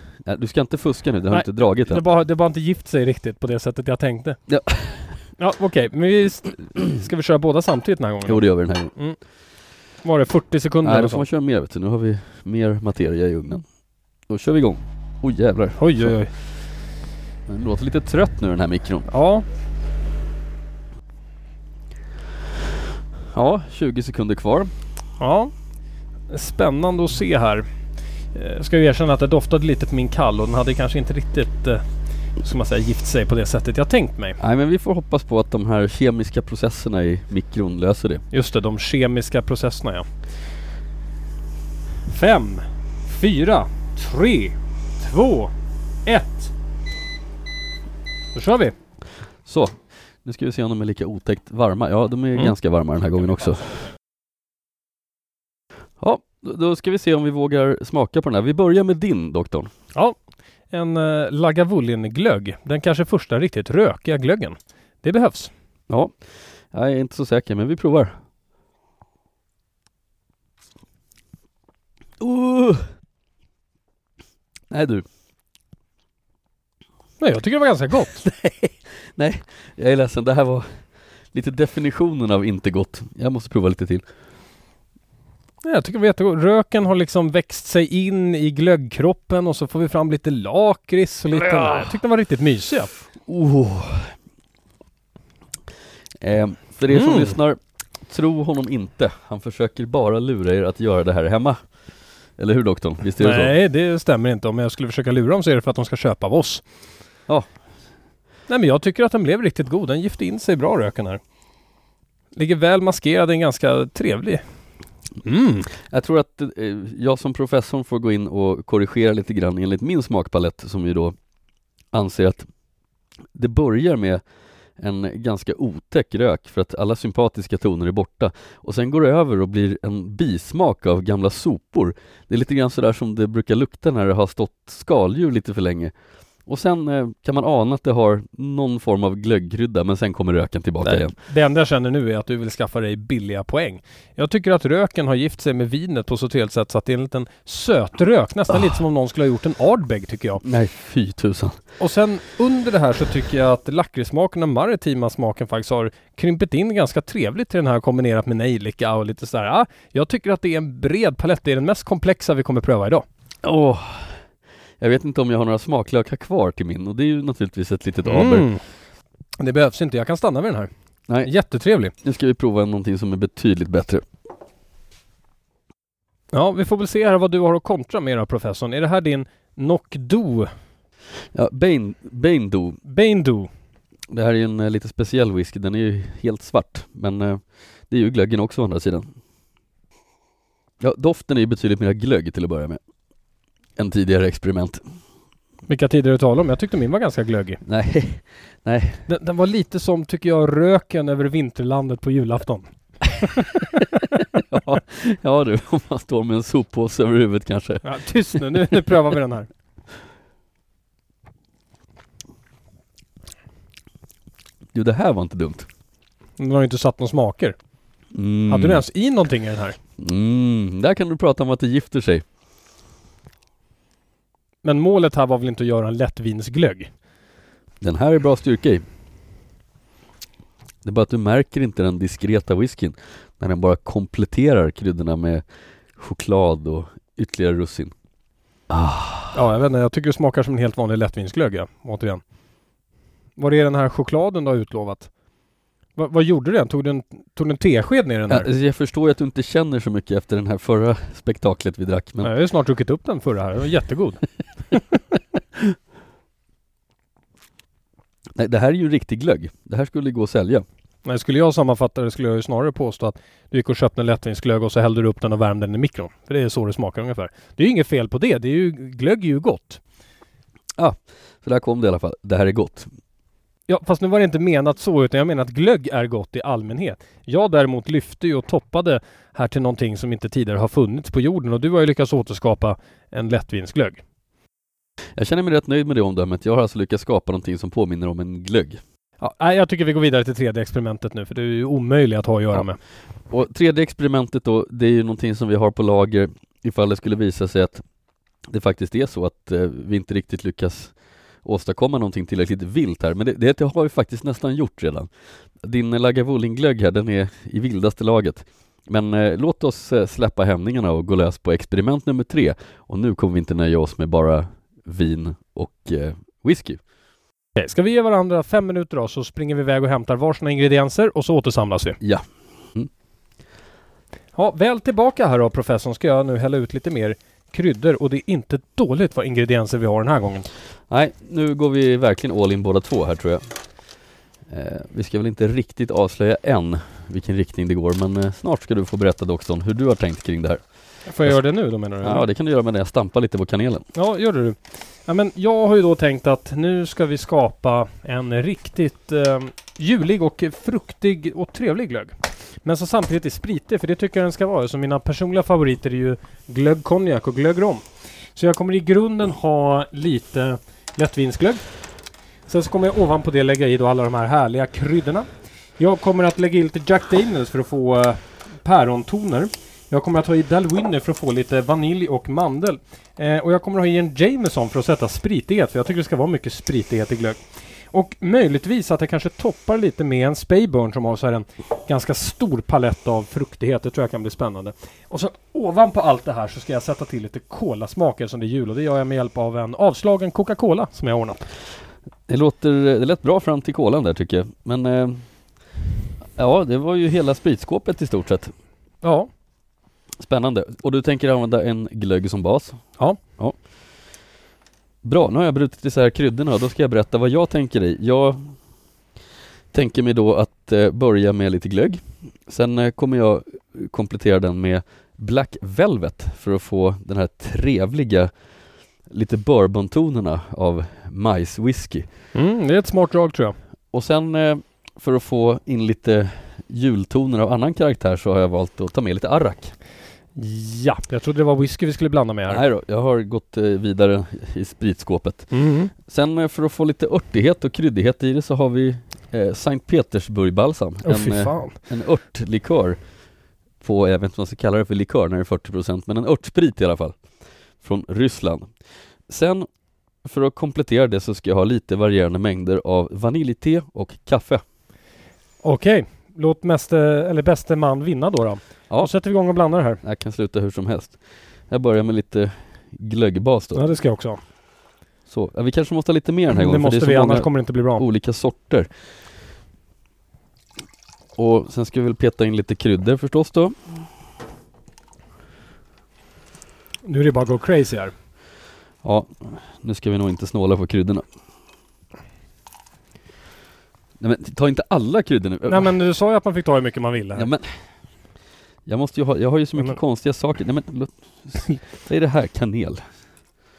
Nej, du ska inte fuska nu, det har Nej, inte dragit det än. bara, det bara inte gift sig riktigt på det sättet jag tänkte. Ja. Ja, okej, men vi st- ska vi köra båda samtidigt den här gången? Jo, det gör vi den här gången. Var det 40 sekunder Nej, eller då får man så? köra mer vet du. Nu har vi mer materia i ugnen. Då kör vi igång. Oj jävlar. Oj, oj, oj. Den låter lite trött nu den här mikron. Ja, Ja, 20 sekunder kvar. ja. Spännande att se här. Eh, Ska ju erkänna att det doftade lite på min kall och den hade kanske inte riktigt, eh, ska man säga, gift sig på det sättet jag tänkt mig. Nej, men vi får hoppas på att de här kemiska processerna i mikron löser det. Just det, de kemiska processerna ja. Fem, fyra, tre, två, ett. Då kör vi! Så, nu ska vi se om de är lika otäckt varma. Ja, de är Mm. ganska varma den här gången också. Ja, då- då ska vi se om vi vågar smaka på den här. Vi börjar med din, doktorn. En eh, Lagavulin-glögg. Den kanske första riktigt rökiga glöggen. Det behövs. Ja, jag är inte så säker, men vi provar. Uh! Nej du, Nej, jag tycker det var ganska gott. jag är ledsen. Det här var lite definitionen av inte gott. Jag måste prova lite till. Nej, jag tycker det var jättegott. Röken har liksom växt sig in i glöggkroppen och så får vi fram lite lakrits och lite... Ja. Nej, jag tyckte den var riktigt mysig. Oh. Eh, för er som Mm. lyssnar, tro honom inte. Han försöker bara lura er att göra det här hemma. Eller hur doktorn? Visst är det så? Nej, det stämmer inte. Om jag skulle försöka lura dem så är det för att de ska köpa av oss. Ja. Nej, men jag tycker att den blev riktigt god. Den gifte in sig bra, röken här. Ligger väl maskerad, en ganska trevlig. Mm. Jag tror att eh, jag som professor får gå in och korrigera lite grann enligt min smakpalett som ju då anser att det börjar med en ganska otäck rök för att alla sympatiska toner är borta och sen går det över och blir en bismak av gamla sopor. Det är lite grann sådär som det brukar lukta när det har stått skaldjur lite för länge. Och sen eh, kan man ana att det har någon form av glöggkrydda men sen kommer röken tillbaka Nej, igen. det enda jag känner nu är att du vill skaffa dig billiga poäng. Jag tycker att röken har gift sig med vinet på så ett sätt så att det är en liten sötrök. Nästan Ah. lite som om någon skulle ha gjort en Ardbeg tycker jag. Nej, fy tusan. Och sen under det här så tycker jag att lakritssmaken och maritima smaken faktiskt har krympit in ganska trevligt till den här kombinerat med nejlika och lite sådär. Ah, jag tycker att det är en bred palett. Det är den mest komplexa vi kommer pröva idag. Åh, jag vet inte om jag har några smaklökar kvar till min och det är ju naturligtvis ett litet aber. Mm. Det behövs inte. Jag kan stanna vid den här. Nej. Jättetrevlig. Nu ska vi prova någonting som är betydligt bättre. Ja, vi får väl se här vad du har att kontra med då professorn. Är det här din Nokdo? Ja, Bain, Baindu, Beindu? det här är ju en eh, lite speciell whisky, den är ju helt svart men eh, det är ju glöggen också å andra sidan. Ja, doften är ju betydligt mer glögg till att börja med än tidigare experiment. Vilka tider du talar om? Jag tyckte min var ganska glöggig. Nej, Den, den var lite som, tycker jag, röken över vinterlandet på julafton. ja, ja du, om man står med en soppåse över huvudet kanske. Ja, tyst nu, nu, nu prövar vi den här. Jo, det här var inte dumt. Den har ju inte satt några smaker. Mm. Hade du ens i någonting i den här? Mm, där kan du prata om att det gifter sig. Men målet här var väl inte att göra en lättvinsglögg? Den här är bra styrka i. Det är bara att du märker inte den diskreta whiskyn när den bara kompletterar kryddorna med choklad och ytterligare russin. Ja, jag vet inte. Jag tycker det smakar som en helt vanlig lättvinsglögg, ja. Återigen. Var är den här chokladen du har utlovat? Va, vad gjorde den? Tog den, tog den tesked ner i den här? alltså, Jag, jag förstår ju att du inte känner så mycket efter den här förra spektaklet vi drack, men Nej, Jag har ju snart druckit upp den förra här. Den var jättegod. nej, det här är ju en riktig glögg. Det här skulle gå att sälja. Nej, skulle jag sammanfatta det skulle jag ju snarare påstå att du gick och köpte en lättvinsglögg och så hällde du upp den och värmde den i mikron. För det är så det smakar ungefär. Det är ju inget fel på det. det är ju, glögg är ju gott. Så där kom det i alla fall. Det här är gott. Ja, fast nu var det inte menat så, utan jag menar att glögg är gott i allmänhet. Jag däremot lyfte ju och toppade här till någonting som inte tidigare har funnits på jorden och du har ju lyckats återskapa en lättvinsglögg. Jag känner mig rätt nöjd med det omdömet. Jag har alltså lyckats skapa någonting som påminner om en glögg. Ja, nej, jag tycker vi går vidare till tredje experimentet nu, för det är ju omöjligt att ha att göra Ja. med. Och tredje experimentet då, det är ju någonting som vi har på lager ifall det skulle visa sig att det faktiskt är så att eh, vi inte riktigt lyckas åstadkomma någonting tillräckligt vilt här. Men det, det har vi faktiskt nästan gjort redan. Din eh, Lagavulin-glögg här, den är i vildaste laget. Men eh, låt oss eh, släppa hämningarna och gå lös på experiment nummer tre. Och nu kommer vi inte nöja oss med bara vin och eh, whisky. Okej, ska vi ge varandra fem minuter då, så springer vi iväg och hämtar varsina ingredienser och så återsamlas vi. Mm. Ja. Ja, väl tillbaka här då professorn ska jag nu hälla ut lite mer kryddor och det är inte dåligt vad ingredienser vi har den här gången. Nej, nu går vi verkligen all in båda två här tror jag. Eh, vi ska väl inte riktigt avslöja än vilken riktning det går, men eh, snart ska du få berätta Doxon hur du har tänkt kring det här. Får jag göra det nu då menar du? Ja, det kan du göra medan jag stampar lite på kanelen. Ja, gör det du. Ja, men jag har ju då tänkt att nu ska vi skapa en riktigt eh, julig och fruktig och trevlig glögg. Men som samtidigt är spritig, för det tycker jag den ska vara. Så mina personliga favoriter är ju glögg konjak och glögg rom. Så jag kommer i grunden ha lite lättvinsglögg. Sen så kommer jag ovanpå det lägga i då alla de här härliga kryddorna. Jag kommer att lägga i lite Jack Daniels för att få eh, pärontoner. Jag kommer att ha i Dalwhinner för att få lite vanilj och mandel. Eh, och jag kommer att ha i en Jameson för att sätta spritighet, för jag tycker det ska vara mycket spritighet i glögg. Och möjligtvis att jag kanske toppar lite med en Speyburn som har så här en ganska stor palett av fruktighet. Det tror jag kan bli spännande. Och så ovanpå allt det här så ska jag sätta till lite kolasmaker som det är jul och det gör jag med hjälp av en avslagen Coca-Cola som jag har ordnat. Det låter, eh, det lät bra fram till kolan där tycker jag, men eh, ja, det var ju hela spritskåpet i stort sett. Ja, Spännande. Och du tänker använda en glögg som bas? Ja. ja. Bra, nu har jag brutit isär kryddorna och då ska jag berätta vad jag tänker i. Jag tänker mig då att eh, börja med lite glögg. Sen eh, kommer jag komplettera den med Black Velvet för att få den här trevliga lite bourbontonerna av majswhisky. mm, det är ett smart drag tror jag. Och sen eh, för att få in lite jultoner av annan karaktär så har jag valt att ta med lite arrak. Ja, jag trodde det var whisky vi skulle blanda med här. Nej då, jag har gått eh, vidare i spritskåpet. Mm. Sen eh, för att få lite örtighet och kryddighet i det så har vi eh, Sankt Petersburg-balsam. Åh en, fy eh, fan. en örtlikör på, jag vet inte vad man ska kalla det för likör när det är 40% men en örtsprit i alla fall. Från Ryssland. Sen för att komplettera det så ska jag ha lite varierande mängder av vaniljte och kaffe. Okej, låt meste, eller bäste man vinna då. då. Ja. Då sätter vi igång och blandar det här. Det här kan sluta hur som helst. Jag börjar med lite glöggbas då. Ja, det ska jag också ha. Så, ja, vi kanske måste ha lite mer den här Det gången för måste det är så vi, många annars kommer det inte bli bra. olika sorter. Och sen ska vi väl peta in lite kryddor förstås då. Nu är det bara att gå crazy här. Ja, nu ska vi nog inte snåla på kryddorna. Nej men ta inte alla kryddor nu. Nej men du sa ju att man fick ta hur mycket man ville. Ja, men, jag måste ju ha, jag har ju så Nej, mycket men- konstiga saker. Nej men låt, säg det här, kanel.